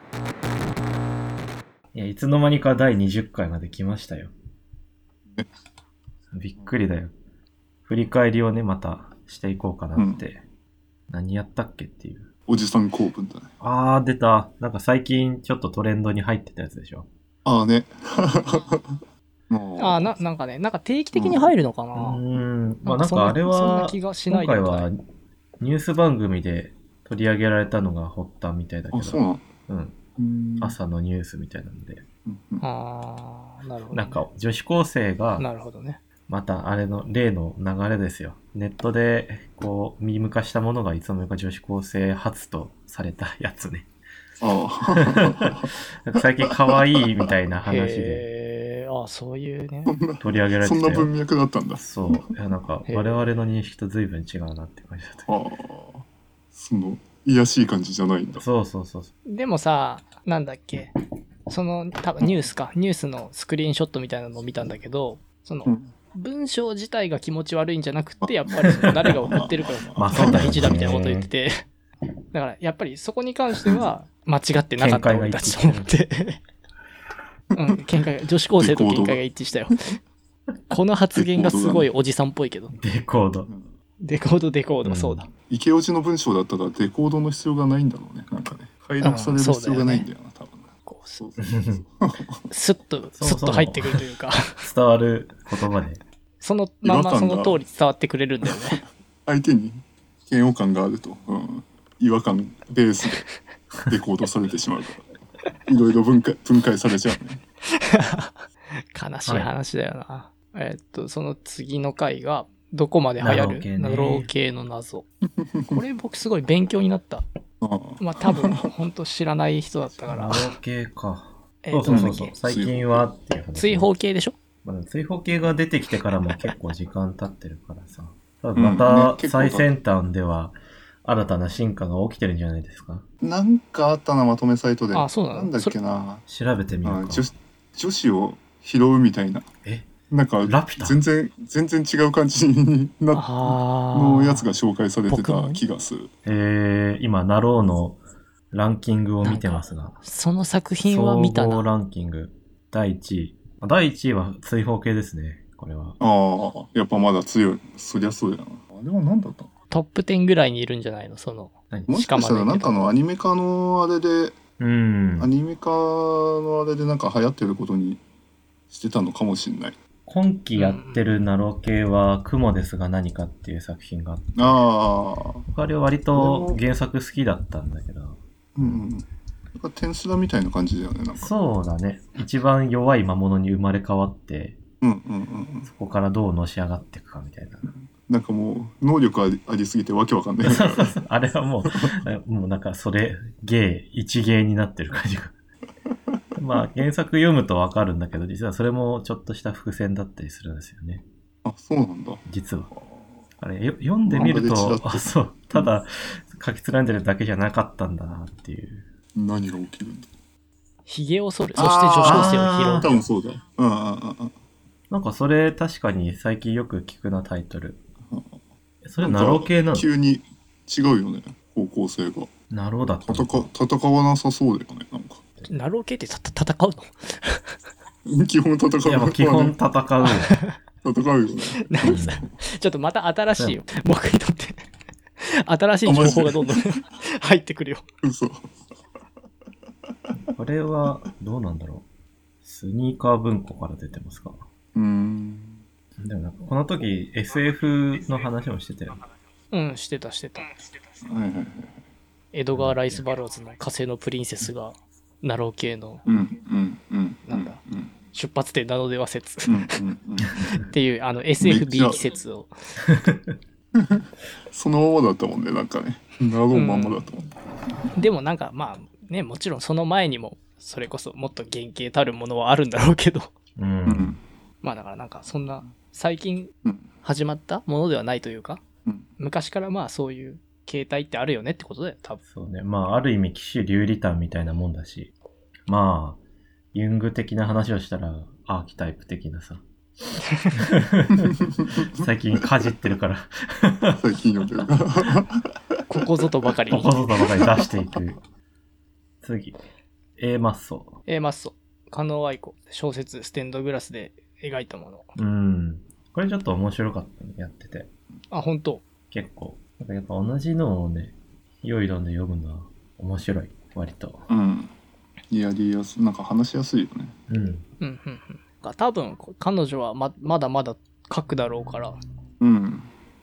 いや、いつの間にか第20回まで来ましたよ。びっくりだよ。振り返りをね、またしていこうかなって。何やったっけっていう。 おじさん構文だね。あー、出た。なんか最近ちょっとトレンドに入ってたやつでしょ。ああ ね。もうあーな、なんかね、なんか定期的に入るのかうな。ーん。まあななんかんかあれそんなそんはな、気がしな今いでも回ないはニュース番組で取り上げられたのが発端みたいだけあ、そど、うなのうん。うーん。朝のニュースみたいなんで。うんうんああ、なるほど、ね。なんか女子高生が、なるほどね。またあれの例の流れですよ。ネットでこう、ミーム化したものがいつの間にか女子高生初とされたやつ ね。あなんか最近可愛いみたいな話でへえ、あーそういうね。取り上げら れあ。そてんたなよ。文脈だったんだ。そう。いやなんかへー我々の認識と随分違うなって感じだった。ああ。その、いやしい感じじゃないんだ。そうそうそうそでもさ、なんだっけ。その、多分ニュースか。ニュースのスクリーンショットみたいなのを見たんだけど、そのう、ん文章自体が気持ち悪いんじゃなくて、やっぱりその誰が送ってるかう。 まあそうがだよ大ね。事だみたいなこと言ってて、だからやっぱりそこに関しては間違ってなかった俺たちと思って。うん、見解が女子高生と見解が一致したよ。この発言がすごいおじさんっぽいけど。デコード。デコードデコード、そうだ。池オジの文章だったらデコードの必要がないんだろうね。なんかね。解読される必要がないんだよな、多分。こうすそうそうそう。スッと、そうスそうッと入ってくるというか、伝わる言葉で。そのまん違和まそ感がの通り伝わってくれるんだよね。相手に嫌悪感があると、うん、違和感ベースでデコードされてしまうから。 いろいろ分解分解されちゃうね。悲しい話だよな。えーっと、その次の回が、どこまで流行ナるナロー系ねロー系の謎。これ僕すごい勉強になった。あまあ多分、本当知らない人だったかナらロ。ー系か。えそーうとそうそうそなんだうっ。け最近はっていう話。追放系でしょまあ、でも追放系が出てきてからも結構時間経ってるから さ。多分うんまねた結構最経っ先端では新たな進化が起きてるんじゃないですかなんかあったな、まとめサイトで。あそうななのんだっけな。調べてみよあうか女。子女子を拾うみたいな。えなんかラピュタ全然全然違う感じになあのやつが紹介されて僕たも気がする。えー、今、ナローのランキングを見てますが。その作品は総見た合な。ランキング、第1位。あ第1位は追放系ですね。これは。ああ、やっぱまだ強い。そりゃそうだよな。あれは何だったのトップ10ぐらいにいるんじゃないのその。何もしかしたらしかもなねんかのアニメ化のあれで、うんア。ニメ化のあれでなんか流行ってることにしてたのかもしれない。今期やってるナロー系は、雲ですが何かっていう作品があって、ああ、僕あれ割と原作好きだったんだけど。うんうん。なんかテンスラみたいな感じだよね。なんか。そうだね。一番弱い魔物に生まれ変わって、うんうんうんうん。そこからどうのし上がっていくかみたいな。 なんかもう能力ありありすぎてわけわかんない。 あれはもう、もうなんかそれ、芸、一芸になってる感じが。まあ原作読むとわかるんだけど、実はそれもちょっとした伏線だったりするんですよね。あ、そうなんだ。実は。あれ、よ読んでみる漫画でとち、らっとあ、そう、ただ書き連ねてるだけじゃなかったんだなっていう。何が起きるんだ。髭を剃る。そして女子高生あをー拾多う。分そうだ。うんうんうんうん。なんかそれ確かに最近よく聞くなタイトルうん。それナロ系なの急に違うよね方向性がナロだったの戦戦わなさそうだよねなんかナロー系ってたた戦うの 基本戦 ういや、もう基本戦うよ。戦うよね何それちょっとまた新しいよ。僕にとって。 新しい情報がどんどん 入ってくるよ。嘘これは、どうなんだろう。スニーカー文庫から出てますかうんでもなんか、この時 SF の話もしてたよね。うん、してたしてた。はいはいはいエドガー・ライス・バローズの火星のプリンセスが、ナロー系のうんうんうんなんだうん出発点なのでは説。うんうんうんっていうあのめっちゃ SFB 季節をそのままだったもんねなんかねなるまんまだったもんねでもなんかまあねもちろんその前にもそれこそもっと原型たるものはあるんだろうけど う。うんんまあだからなんかそんな最近うん始まったものではないというかうん昔からまあそういう形態ってあるよねってことだよ多分そうね。まあ、ある意味、騎士流リタンみたいなもんだし。まあ、ユング的な話をしたら、アーキタイプ的なさ。最近かじってるから。最近読んでるからここぞとばかりこ にこ。ぞとばかり出していく。次。A マッソ。えー、マッソ、加納愛子、小説、ステンドグラスで描いたもの。うん。これちょっと面白かったね、やってて。あ、本当結構。なんかやっぱ同じのをね、良い論で読むのは面白い、割と。うん。やりやすなんか話しやすいよね。うん。うん、うん、うん。が多分、こ彼女はままだまだ書くだろうから。うん。